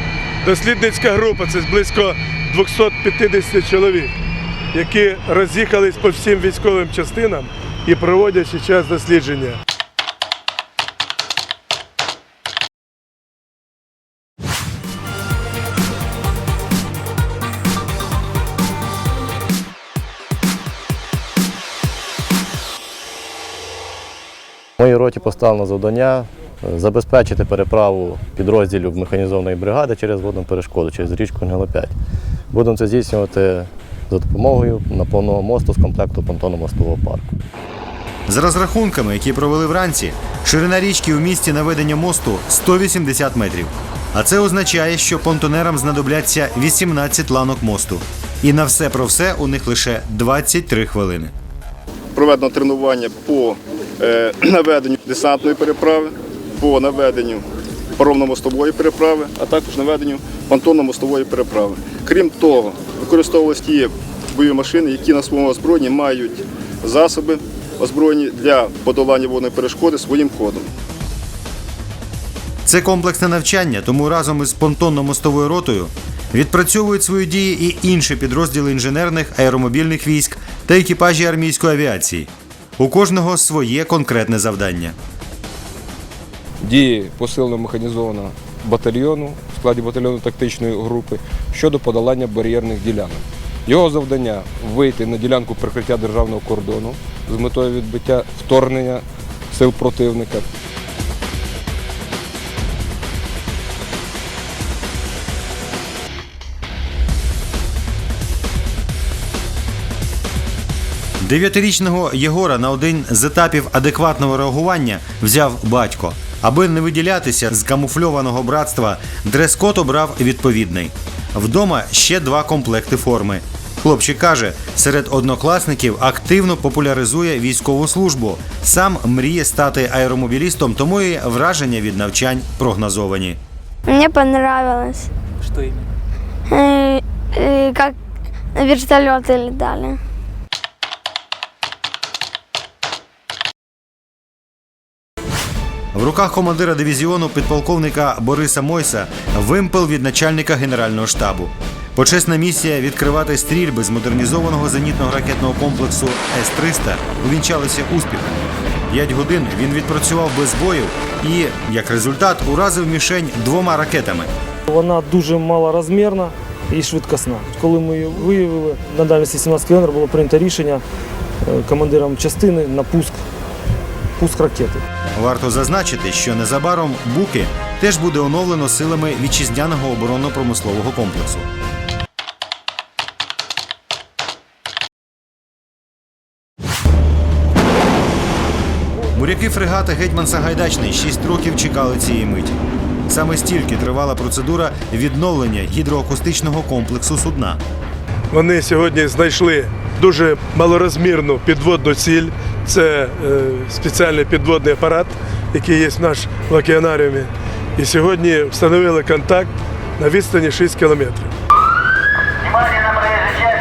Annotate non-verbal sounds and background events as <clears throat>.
дослідницька група, це близько 250 чоловік, які роз'їхались по всім військовим частинам і проводять зараз дослідження. Моїй роті поставлено завдання е, забезпечити переправу підрозділів механізованої бригади через водну перешкоду, через річку НГЛ-5. Будемо це здійснювати за допомогою наповного мосту з комплекту понтонно-мостового парку. За розрахунками, які провели вранці, ширина річки у місті наведення мосту 180 метрів. А це означає, що понтонерам знадобляться 18 ланок мосту. І на все про все у них лише 23 хвилини. проведено тренування по е, <clears throat> наведенню десантної переправи, по наведенню паромно-мостової переправи, а також наведенню понтонно-мостової переправи. Крім того, використовувалися ті бойові машини, які на своєму озброєнні мають засоби озброєні для подолання водної перешкоди своїм ходом. Це комплексне навчання, тому разом із понтонно-мостовою ротою відпрацьовують свої дії і інші підрозділи інженерних аеромобільних військ та екіпажі армійської авіації. У кожного своє конкретне завдання. дії посиленого механізованого батальйону в складі батальйону тактичної групи щодо подолання бар'єрних ділянок. Його завдання вийти на ділянку прикриття державного кордону з метою відбиття вторгнення сил противника. Дев'ятирічного Єгора на один з етапів адекватного реагування взяв батько. Аби не виділятися з камуфльованого братства, дрес-код обрав відповідний. Вдома ще два комплекти форми. Хлопчик каже, серед однокласників активно популяризує військову службу. Сам мріє стати аеромобілістом, тому і враження від навчань прогнозовані. Мені понравилось. Що саме? Е, е, як вертольоти літали. В руках командира дивізіону підполковника Бориса Мойса вимпел від начальника генерального штабу. Почесна місія відкривати стрільби з модернізованого зенітного ракетного комплексу С-300 увінчалися успіхом. П'ять годин він відпрацював без боїв і, як результат, уразив мішень двома ракетами. Вона дуже малорозмірна і швидкісна. Коли ми її виявили, на дальності 17 км було прийнято рішення е, командиром частини на пуск, пуск ракети. Варто зазначити, що незабаром Буки теж буде оновлено силами вітчизняного оборонно-промислового комплексу. Моряки фрегата Гетьман Сагайдачний 6 років чекали цієї миті. Саме стільки тривала процедура відновлення гідроакустичного комплексу судна. Вони сьогодні знайшли дуже малорозмірну підводну ціль. Це е, спеціальний підводний апарат, який є в наш в океанаріумі. І сьогодні встановили контакт на відстані 6 кілометрів. На